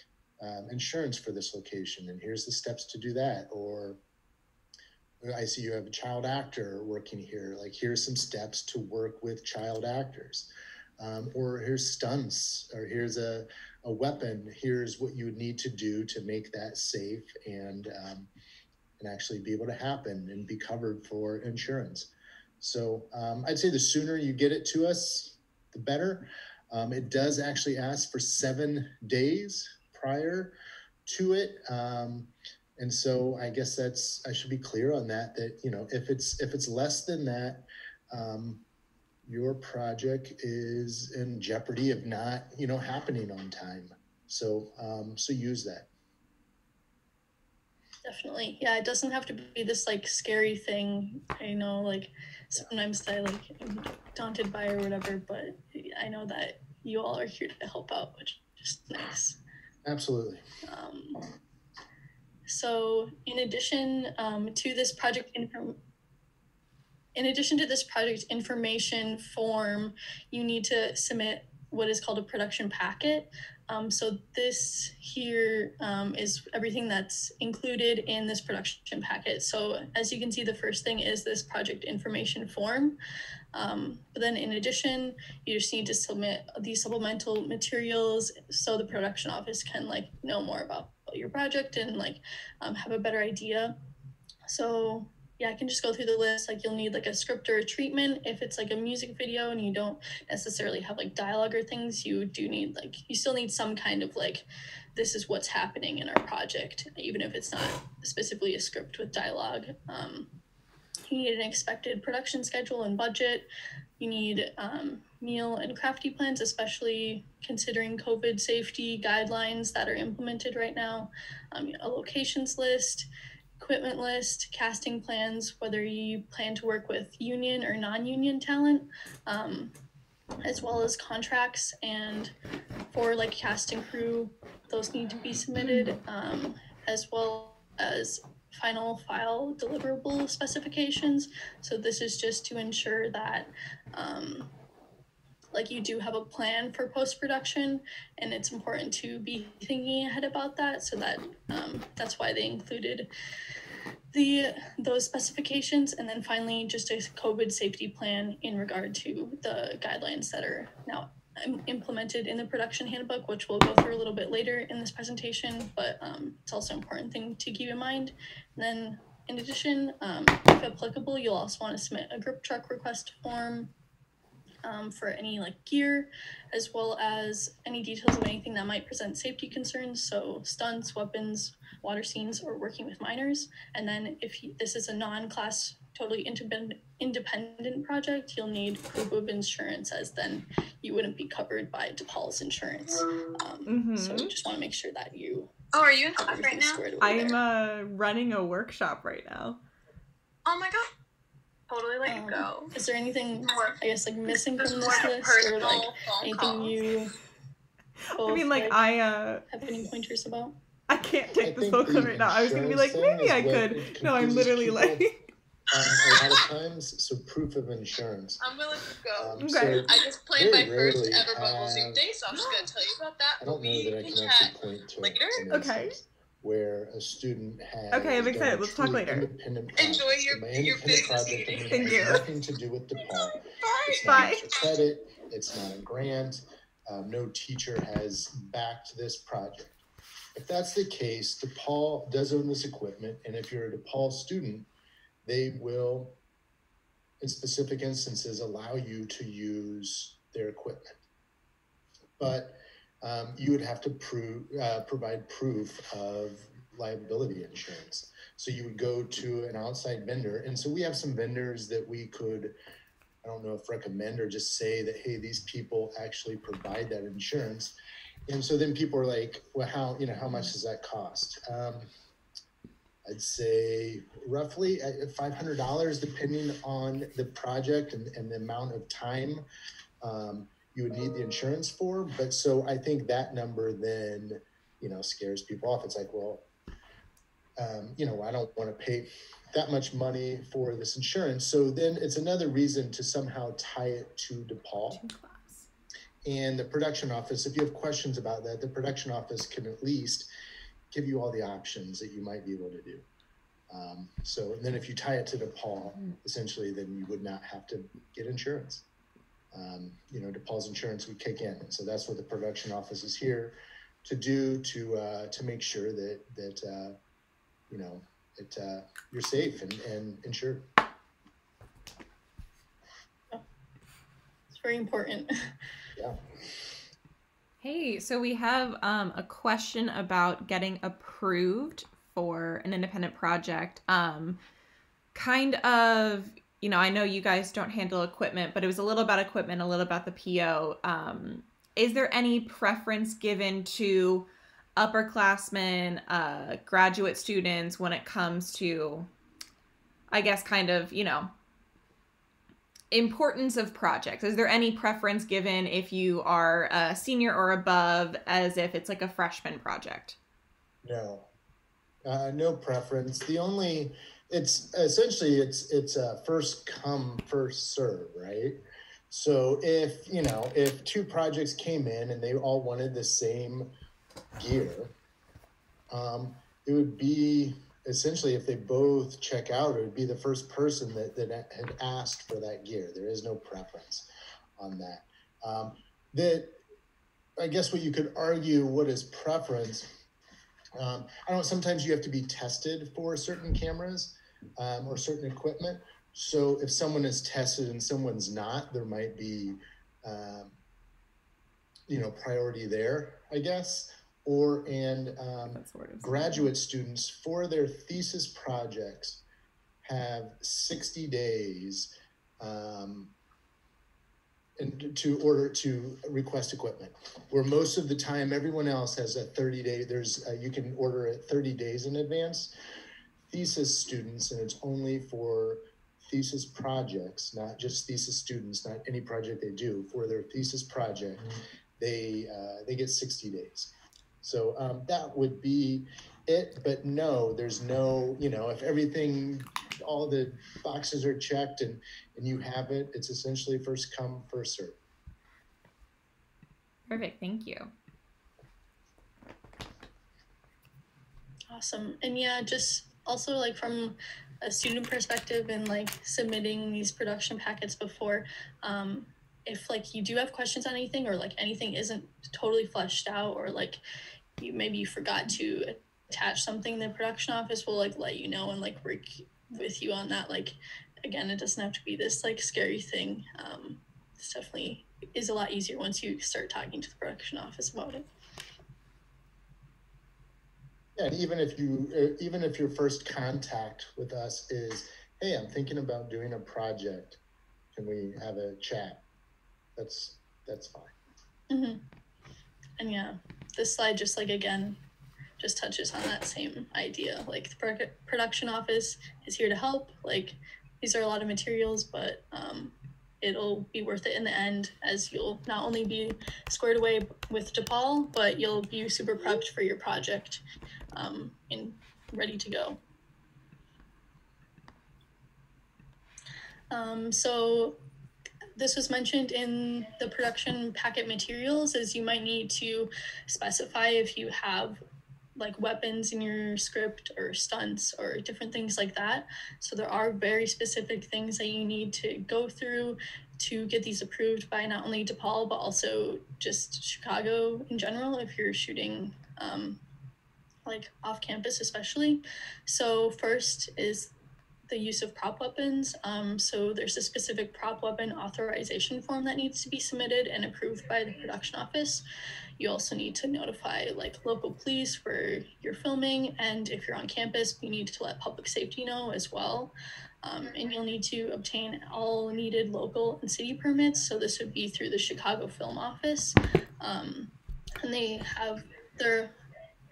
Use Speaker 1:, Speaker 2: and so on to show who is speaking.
Speaker 1: um, insurance for this location, and here's the steps to do that. Or I see you have a child actor working here. Like, here's some steps to work with child actors um, or here's stunts, or here's a, a weapon. Here's what you would need to do to make that safe and um, and actually be able to happen and be covered for insurance. So um, I'd say the sooner you get it to us, the better. Um, it does actually ask for seven days prior to it. Um, and so I guess that's I should be clear on that. That you know if it's if it's less than that, um, your project is in jeopardy of not, you know, happening on time. So, um, so use that.
Speaker 2: Definitely. Yeah, it doesn't have to be this like scary thing. I know like sometimes I like am daunted by or whatever, but I know that you all are here to help out, which is nice.
Speaker 1: Absolutely.
Speaker 2: Um, so in addition um, to this project info in addition to this project information form, you need to submit what is called a production packet. Um, so this here um, is everything that's included in this production packet. So as you can see, the first thing is this project information form. Um, but then in addition, you just need to submit these supplemental materials so the production office can like know more about your project and like um, have a better idea. So yeah, I can just go through the list. Like you'll need like a script or a treatment. If it's like a music video and you don't necessarily have like dialogue or things, you do need like you still need some kind of like this is what's happening in our project, even if it's not specifically a script with dialogue. Um, you need an expected production schedule and budget. You need um, meal and crafty plans, especially considering COVID safety guidelines that are implemented right now. Um, a locations list equipment list, casting plans, whether you plan to work with union or non union talent, um, as well as contracts. And for like casting crew, those need to be submitted, um, as well as final file deliverable specifications. So this is just to ensure that um, like you do have a plan for post production and it's important to be thinking ahead about that so that um, that's why they included the those specifications. And then finally just a covid safety plan in regard to the guidelines that are now implemented in the production handbook which we'll go through a little bit later in this presentation but um, it's also an important thing to keep in mind. And then in addition um, if applicable you'll also want to submit a grip truck request form um, for any like gear, as well as any details of anything that might present safety concerns. So stunts, weapons, water scenes, or working with minors. And then if this is a non-class, totally independent independent project, you'll need proof of insurance, as then you wouldn't be covered by DePaul's insurance. Um, mm-hmm. So just want to make sure that you.
Speaker 3: Oh, are you in class right now?
Speaker 4: I'm uh, running a workshop right now.
Speaker 3: Oh my god totally let um, you go.
Speaker 2: Is there anything more, I guess like missing from this list or like anything call. you
Speaker 4: I mean like, like I uh
Speaker 2: have any pointers about?
Speaker 4: I can't take I this phone call right now. I was gonna be like, maybe I could. No, I'm literally people, like
Speaker 1: um, a lot of times, so proof of insurance.
Speaker 3: I'm willing to go. Um, okay. So I just played my first ever Bubble Soup Day, so I'm just gonna tell you about that.
Speaker 1: I don't know that I can actually point to
Speaker 3: later.
Speaker 4: Okay
Speaker 1: where a student has
Speaker 4: okay i'm excited let's talk later
Speaker 3: enjoy your,
Speaker 1: my
Speaker 3: your business
Speaker 1: project
Speaker 3: meeting.
Speaker 1: Thank you. nothing to do with DePaul.
Speaker 3: Bye.
Speaker 1: It's not Bye. credit. It's not a grant. Um, no teacher has backed this project. If that's the case, DePaul does own this equipment, and if you're a DePaul student, they will, in specific instances, allow you to use their equipment. But um, you would have to prove, uh, provide proof of liability insurance. So you would go to an outside vendor. And so we have some vendors that we could I don't know if recommend or just say that, hey, these people actually provide that insurance. And so then people are like, well, how, you know, how much does that cost? Um, I'd say roughly $500, depending on the project and, and the amount of time um, you would need the insurance for. But so I think that number then, you know, scares people off. It's like, well, um, you know, I don't want to pay that much money for this insurance. So then it's another reason to somehow tie it to DePaul. And the production office, if you have questions about that, the production office can at least give you all the options that you might be able to do. Um, so then if you tie it to DePaul, essentially, then you would not have to get insurance. Um, you know, DePaul's insurance would kick in. And So that's what the production office is here to do to uh, to make sure that that uh, you know that uh, you're safe and, and insured.
Speaker 2: It's very important.
Speaker 1: Yeah.
Speaker 4: Hey, so we have um, a question about getting approved for an independent project. Um, kind of, you know, I know you guys don't handle equipment, but it was a little about equipment, a little about the PO. Um, is there any preference given to upperclassmen, uh, graduate students when it comes to, I guess, kind of, you know, importance of projects? Is there any preference given if you are a senior or above as if it's like a freshman project?
Speaker 1: No. Uh, no preference. The only it's essentially it's it's a first come first serve right so if you know if two projects came in and they all wanted the same gear um, it would be essentially, if they both check out, it would be the first person that, that had asked for that gear. There is no preference on that. Um, that I guess what you could argue, what is preference? Um, I don't. Sometimes you have to be tested for certain cameras um, or certain equipment. So if someone is tested and someone's not, there might be, um, you know, priority there. I guess or and um, graduate students for their thesis projects have 60 days um, and to order to request equipment where most of the time everyone else has a 30 day there's a, you can order it 30 days in advance thesis students and it's only for thesis projects not just thesis students not any project they do for their thesis project mm-hmm. they uh, they get 60 days so um, that would be it. But no, there's no, you know, if everything, all the boxes are checked and, and you have it, it's essentially first come, first serve.
Speaker 4: Perfect. Thank you.
Speaker 2: Awesome. And yeah, just also like from a student perspective and like submitting these production packets before, um, if like you do have questions on anything or like anything isn't totally fleshed out or like you maybe you forgot to attach something the production office will like let you know and like work with you on that. Like again it doesn't have to be this like scary thing. Um it's definitely is a lot easier once you start talking to the production office about it
Speaker 1: yeah, and even if you uh, even if your first contact with us is hey i'm thinking about doing a project. Can we have a chat? That's that's fine.
Speaker 2: Mm-hmm. and yeah this slide just like again just touches on that same idea. Like the pro- production office is here to help. Like these are a lot of materials but um, it'll be worth it in the end as you'll not only be squared away with DePaul, but you'll be super prepped for your project um, and ready to go. Um, so this was mentioned in the production packet materials as you might need to specify if you have like weapons in your script or stunts or different things like that. So there are very specific things that you need to go through to get these approved by not only DePaul but also just Chicago in general if you're shooting um, like off campus especially. So first is the use of prop weapons. Um, so there's a specific prop weapon authorization form that needs to be submitted and approved by the production office. You also need to notify like local police where you're filming, and if you're on campus, you need to let public safety know as well. Um, and you'll need to obtain all needed local and city permits. So this would be through the Chicago Film Office, um, and they have their